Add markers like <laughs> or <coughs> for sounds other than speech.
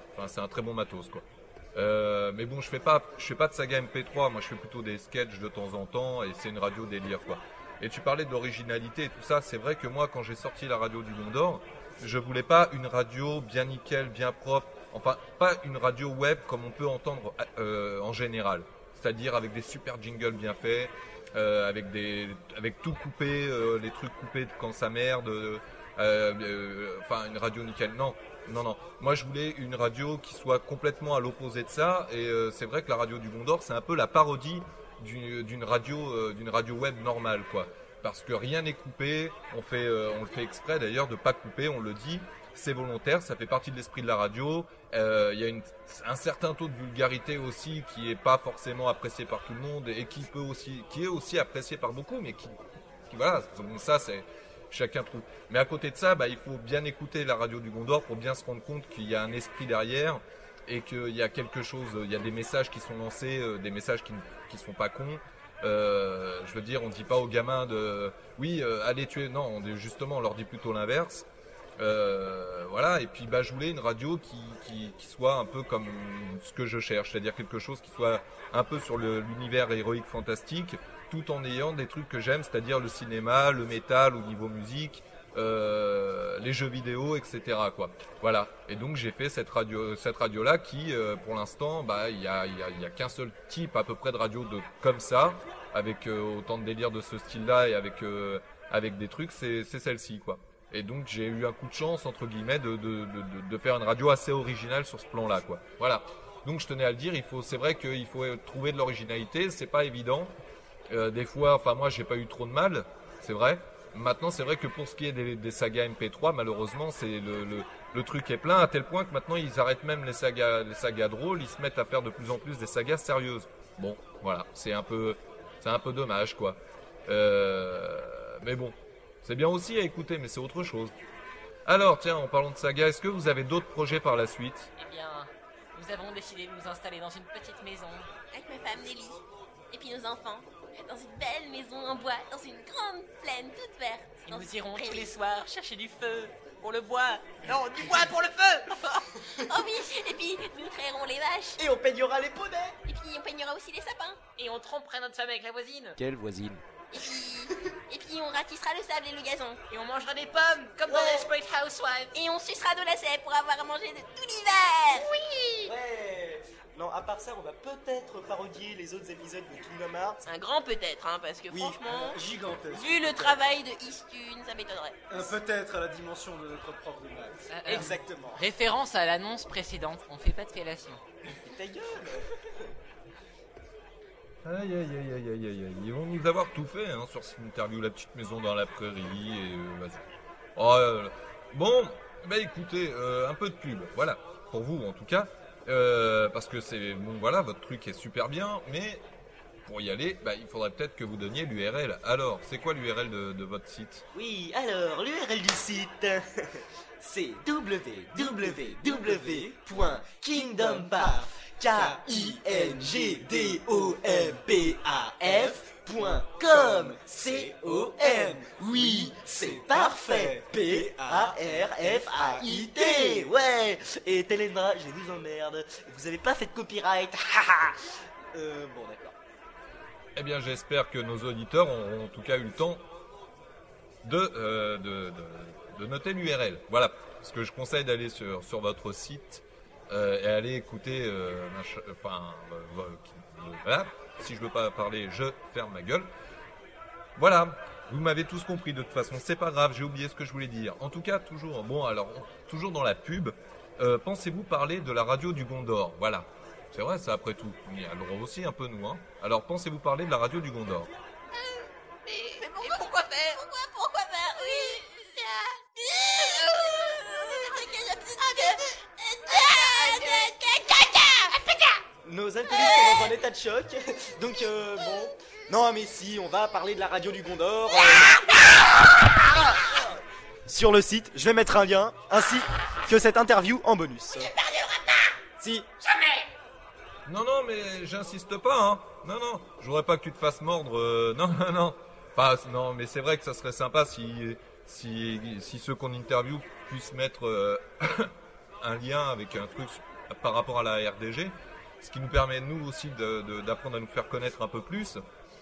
enfin c'est un très bon matos quoi. Mais bon, je fais pas, je fais pas de saga MP3, moi je fais plutôt des sketchs de temps en temps et c'est une radio délire quoi. Et tu parlais d'originalité et tout ça, c'est vrai que moi quand j'ai sorti la radio du Mont d'Or, je voulais pas une radio bien nickel, bien propre, enfin pas une radio web comme on peut entendre euh, en général, c'est-à-dire avec des super jingles bien faits, euh, avec des, avec tout coupé, euh, les trucs coupés quand ça merde, enfin une radio nickel. Non, non, non. Moi, je voulais une radio qui soit complètement à l'opposé de ça. Et c'est vrai que la radio du Gondor, c'est un peu la parodie d'une d'une radio, euh, d'une radio web normale, quoi. Parce que rien n'est coupé. On fait, euh, on le fait exprès d'ailleurs de pas couper. On le dit. C'est volontaire. Ça fait partie de l'esprit de la radio. Euh, Il y a un certain taux de vulgarité aussi qui est pas forcément apprécié par tout le monde et qui peut aussi, qui est aussi apprécié par beaucoup, mais qui, voilà. Ça, c'est chacun trouve. Mais à côté de ça, bah, il faut bien écouter la radio du Gondor pour bien se rendre compte qu'il y a un esprit derrière et qu'il y a quelque chose, il y a des messages qui sont lancés, euh, des messages qui ne sont pas cons. Euh, je veux dire, on dit pas aux gamins de, oui, euh, allez tuer. Non, on justement, on leur dit plutôt l'inverse. Voilà, et puis bah, je voulais une radio qui, qui, qui soit un peu comme ce que je cherche, c'est-à-dire quelque chose qui soit un peu sur l'univers héroïque fantastique, tout en ayant des trucs que j'aime, c'est-à-dire le cinéma, le métal au niveau musique, euh, les jeux vidéo, etc. Quoi. Voilà. Et donc j'ai fait cette radio, cette radio-là qui, euh, pour l'instant, bah il y a, y a- y a qu'un seul type à peu près de radio de comme ça, avec euh, autant de délire de ce style-là et avec euh, avec des trucs, c'est celle-ci quoi. Et donc j'ai eu un coup de chance entre guillemets de, de, de, de- de faire une radio assez originale sur ce plan-là quoi. Voilà. Donc je tenais à le dire, il faut, c'est vrai qu'il faut trouver de l'originalité, c'est pas évident. Euh, des fois, enfin moi j'ai pas eu trop de mal, c'est vrai. Maintenant c'est vrai que pour ce qui est des, des sagas MP3, malheureusement c'est le, le, le truc est plein à tel point que maintenant ils arrêtent même les sagas, les sagas drôles, ils se mettent à faire de plus en plus des sagas sérieuses. Bon, voilà, c'est un peu, c'est un peu dommage quoi. Euh, mais bon, c'est bien aussi à écouter, mais c'est autre chose. Alors tiens, en parlant de saga, est-ce que vous avez d'autres projets par la suite? Eh bien, nous avons décidé de nous installer dans une petite maison. Avec ma femme Nelly. Et puis nos enfants. Dans une belle maison en bois, dans une grande plaine toute verte. Et nous irons tous les soirs chercher du feu pour le bois. Non, du bois pour le feu <laughs> Oh oui, et puis nous trairons les vaches. Et on peignera les poneys Et puis on peignera aussi les sapins. Et on tromperait notre femme avec la voisine. Quelle voisine? Et puis, et puis on ratissera le sable et le gazon. Et on mangera des pommes, comme dans Ouais. Desperate Housewives. Et on sucera de la sève pour avoir à manger de tout l'hiver. Oui. Ouais Non, à part ça, on va peut-être parodier les autres épisodes de Kingdom Hearts. Un grand peut-être, hein, parce que Oui, franchement, gigantesque. vu le travail de Eastune, ça m'étonnerait. Un peut-être à la dimension de notre prof de maths. Euh, euh, Exactement. Référence à l'annonce précédente, on fait pas de fellation. Ta gueule Aïe aïe aïe aïe aïe aïe aïe. Ils vont nous avoir tout fait hein, sur cette interview, la petite maison dans la prairie et euh, vas-y. Oh, euh, bon, bah écoutez, euh, un peu de pub, voilà, pour vous en tout cas, Euh, parce que c'est bon, voilà, votre truc est super bien, mais pour y aller, bah, il faudrait peut-être que vous donniez l'URL. Alors, c'est quoi l'URL de, votre site? Oui, alors, l'URL du site, <laughs> c'est www.kingdompaf.com C-O-M Oui, c'est parfait P-A-R-F-A-I-T Ouais Et Telendra, je vous emmerde. Vous avez pas fait de copyright. Euh, bon, d'accord. Eh bien, j'espère que nos auditeurs auront en tout cas eu le temps de, euh, de, de, noter l'URL. Voilà, ce que je conseille d'aller sur, sur votre site euh, et aller écouter. euh, enfin, vo- voilà. Si je veux pas parler, je ferme ma gueule. Voilà. Vous m'avez tous compris de toute façon, c'est pas grave, j'ai oublié ce que je voulais dire. En tout cas, toujours, bon, alors, toujours dans la pub, euh, pensez-vous parler de la radio du Gondor? Voilà. C'est vrai, ça après tout. On y a le aussi un peu nous, hein. Alors, pensez-vous parler de la radio du Gondor Mais, mais pourquoi, pourquoi faire Pourquoi, pourquoi faire Oui. Nos alcoolistes état de choc, <laughs> donc euh, bon. Non mais si, on va parler de la radio du Gondor. euh. Sur le site, je vais mettre un lien, ainsi que cette interview en bonus. Si, Non, non, mais j'insiste pas, hein. Non, non, je voudrais pas que tu te fasses mordre. euh, <laughs> non, non, non. Pas, non, mais c'est vrai que ça serait sympa si, si, si ceux qu'on interview puissent mettre euh, <coughs> un lien avec un truc par rapport à la RDG, ce qui nous permet nous aussi d'apprendre à nous faire connaître un peu plus.